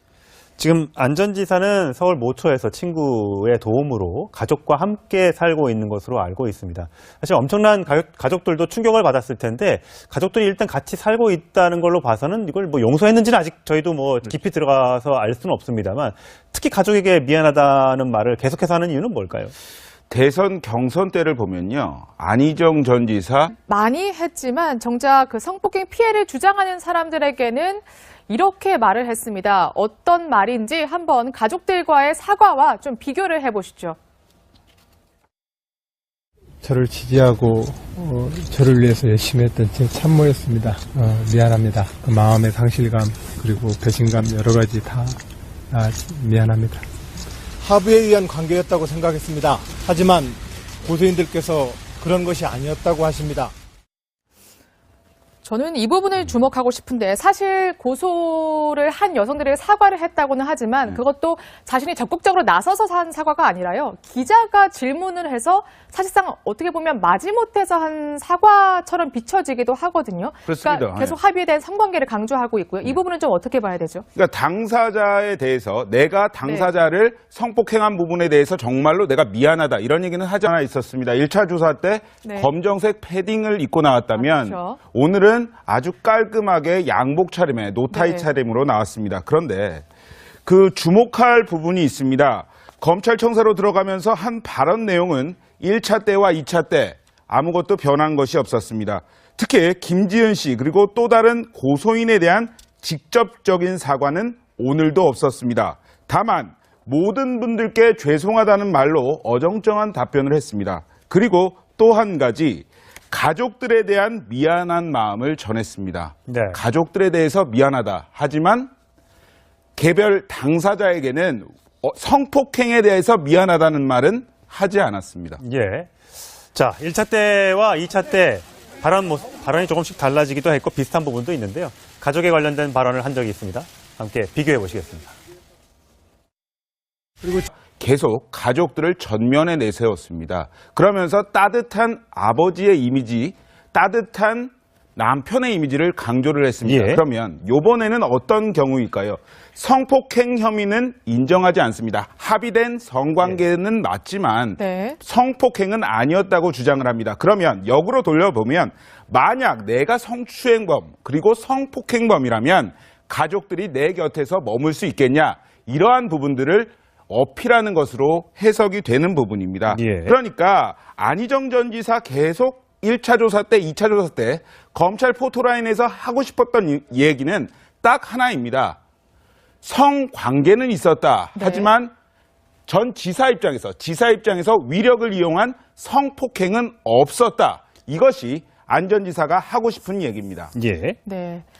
지금 안전지사는 서울 모처에서 친구의 도움으로 가족과 함께 살고 있는 것으로 알고 있습니다. 사실 엄청난 가, 가족 들도 충격을 받았을 텐데 가족들이 일단 같이 살고 있다는 걸로 봐서는 이걸 뭐 용서했는지는 아직 저희도 뭐 깊이 들어가서 알 수는 없습니다만 특히 가족에게 미안하다는 말을 계속해서 하는 이유는 뭘까요? 대선 경선 때를 보면요. 안희정 전 지사 많이 했지만 정작 그 성폭행 피해를 주장하는 사람들에게는 이렇게 말을 했습니다. 어떤 말인지 한번 가족들과의 사과와 좀 비교를 해보시죠. 저를 지지하고 어, 저를 위해서 열심히 했던 제 참모였습니다. 어, 미안합니다. 그 마음의 상실감 그리고 배신감 여러 가지 다 아, 미안합니다. 합의에 의한 관계였다고 생각했습니다. 하지만 고소인들께서 그런 것이 아니었다고 하십니다. 저는 이 부분을 주목하고 싶은데 사실 고소를 한 여성들에게 사과를 했다고는 하지만 그것도 자신이 적극적으로 나서서 한 사과가 아니라요. 기자가 질문을 해서 사실상 어떻게 보면 마지못해서 한 사과처럼 비춰지기도 하거든요. 그렇습니다. 그러니까 계속 합의에 대한 성관계를 강조하고 있고요. 이 부분은 좀 어떻게 봐야 되죠? 그러니까 당사자에 대해서 내가 당사자를 성폭행한 부분에 대해서 정말로 내가 미안하다 이런 얘기는 하지 않아 있었습니다. 1차 조사 때 네. 검정색 패딩을 입고 나왔다면 아, 그렇죠. 오늘은 아주 깔끔하게 양복 차림에 노타이 네. 차림으로 나왔습니다. 그런데 그 주목할 부분이 있습니다. 검찰청사로 들어가면서 한 발언 내용은 1차 때와 2차 때 아무것도 변한 것이 없었습니다. 특히 김지은 씨 그리고 또 다른 고소인에 대한 직접적인 사과는 오늘도 없었습니다. 다만 모든 분들께 죄송하다는 말로 어정쩡한 답변을 했습니다. 그리고 또 한 가지 가족들에 대한 미안한 마음을 전했습니다. 네. 가족들에 대해서 미안하다. 하지만 개별 당사자에게는 어, 성폭행에 대해서 미안하다는 말은 하지 않았습니다. 예. 자, 1차 때와 2차 때 발언 모 발언이 조금씩 달라지기도 했고 비슷한 부분도 있는데요. 가족에 관련된 발언을 한 적이 있습니다. 함께 비교해 보시겠습니다. 그리고 계속 가족들을 전면에 내세웠습니다. 그러면서 따뜻한 아버지의 이미지, 따뜻한 남편의 이미지를 강조를 했습니다. 예. 그러면 이번에는 어떤 경우일까요? 성폭행 혐의는 인정하지 않습니다. 합의된 성관계는 맞지만 네. 성폭행은 아니었다고 주장을 합니다. 그러면 역으로 돌려보면 만약 내가 성추행범 그리고 성폭행범이라면 가족들이 내 곁에서 머물 수 있겠냐 이러한 부분들을 어필하는 것으로 해석이 되는 부분입니다. 예. 그러니까 안희정 전 지사 계속 1차 조사 때, 2차 조사 때 검찰 포토라인에서 하고 싶었던 이- 얘기는 딱 하나입니다. 성관계는 있었다. 네. 하지만 전 지사 입장에서 지사 입장에서 위력을 이용한 성폭행은 없었다. 이것이 안전 지사가 하고 싶은 얘기입니다. 예. 네.